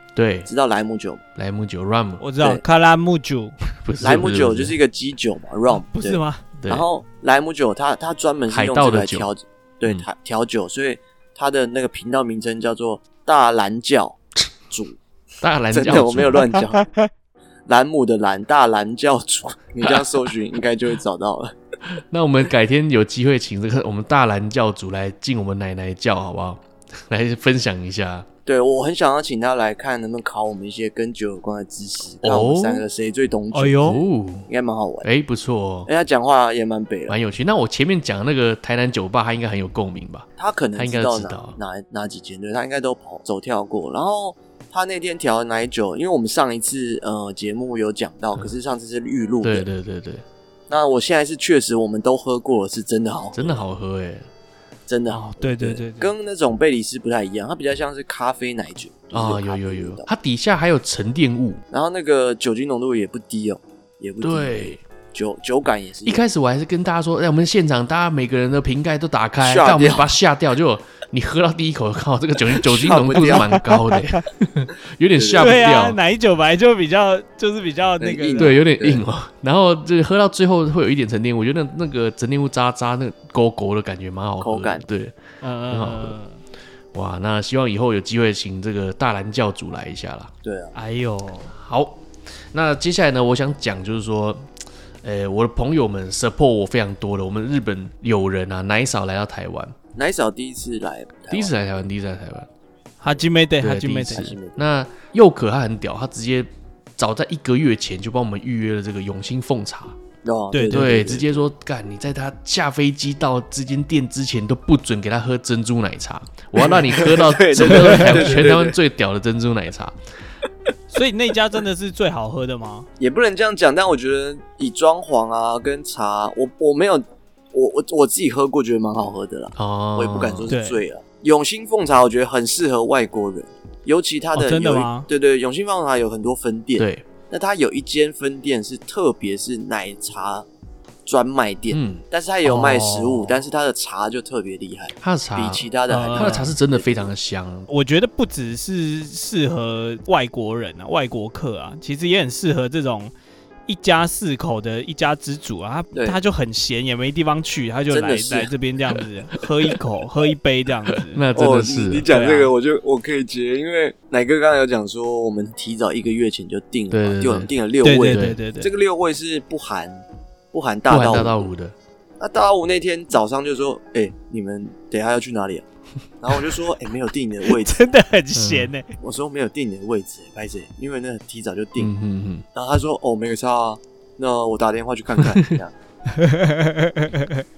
对知道莱姆酒吗？莱姆酒 rum 我知道对卡拉木酒，不是哦莱姆酒不就是一个基酒嘛，rum 不哦对是吗？对然后莱姆酒它它专门是用海盗这的个来酒调，对嗯调调酒，所以它的那个频道名称叫做大蓝教主。大蓝真教的，主我没有乱讲。兰姆的兰，大兰教 主，你这样搜寻应该就会找到了。 那我们改天有机会请这个我们大蓝教主来进我们奶奶教好不好？ 来分享一下，对我很想要请他来看，能不能考我们一些跟酒有关的知识，看我们三个谁最懂酒，哎呦，哦，应该蛮好玩。哎，不错哦，哎，他讲话也蛮北了，蛮有趣。那我前面讲那个台南酒吧，他应该很有共鸣吧？他可他能应该道知哪道哪哪几间，对他应该都跑走跳过。然后他那天调的奶酒，因为我们上一次呃节目有讲到，可是上次是预录对的。对对对，那我现在是确实我们都喝过了，是真的好，真的好喝哎，真的好哦，。对对对，对跟那种贝里斯不太一样，它比较像是咖啡奶酒就啊，是有咖啡有有味道，它底下还有沉淀物，然后那个酒精浓度也不低哦，也不低，对，酒酒感也是一开始我还是跟大家说，哎、我们现场大家每个人的瓶盖都打吓开，掉但我们把它吓掉，就你喝到第一口，靠，这个酒精酒 精吓浓不度是掉蛮高的， 有点吓不对啊，掉，奶酒本来就比较就是比较那很硬啊个，对，有点对硬哦。然后这个喝到最后会有一点沉淀物，我觉得那那个沉淀物渣渣那个勾勾的感觉蛮好喝口的，感对，嗯嗯很好嗯嗯，哇，那希望以后有机会请这个大蓝教主来一下啦。对啊，哎呦，好，那接下来呢，我想讲就是说，呃，我的朋友们 support 我非常多的，我们日本友人啊，奶嫂来到台湾，奶嫂啊第一次来台湾，第一次来台湾，第一次来台湾。哈基哎梅德，哈对，基第一梅德，基次梅德。那佑可他很屌，他直接早在一个月前就帮我们预约了这个永兴凤茶，哦，对对对，直接说干，你在他下飞机到这间店之前都不准给他喝珍珠奶 茶，我要让你喝到对整对个对对台湾对全对台湾对最屌的珍珠奶茶。所以那家真的是最好喝的吗？也不能这样讲，但我觉得以装潢啊跟茶，我我没有，我我我自己喝过，觉得蛮好喝的啦，哦，我也不敢说对是醉了。啊永兴凤茶我觉得很适合外国人，尤其它哦的真的有一吗对对，永兴凤茶有很多分店，对，那它有一间分店是特别是奶茶专卖店，嗯，但是它也有卖食物，哦但是它的茶就特别厉害，他的茶比，其他的还嗯厉他害。的茶是真的非常的香。我觉得不只是适合外国人啊、外国客啊，其实也很适合这种一家四口的一家之主啊。他对他就很闲，也没地方去，他就真的来是啊来这边这样子喝一口、 喝一杯这样子。 那真的是哦你讲这对啊个我就我可以接，因为奶哥刚才有讲说，我们提早一个月前就定了对对嘛，就对定了六对对位，对对这对，个六位是不含不含不大含道大五道五的，那大五那天早上就说：“哎、你们等一下要去哪里、啊？” 然后我就说：“哎、没有定你的位置。”真的很欸闲嗯呢。我说：“没有定你的位置、拍谁？因为那提早就定。嗯嗯嗯，然后他说：“哦，没有差啊，那我打电话去看 看。”这样，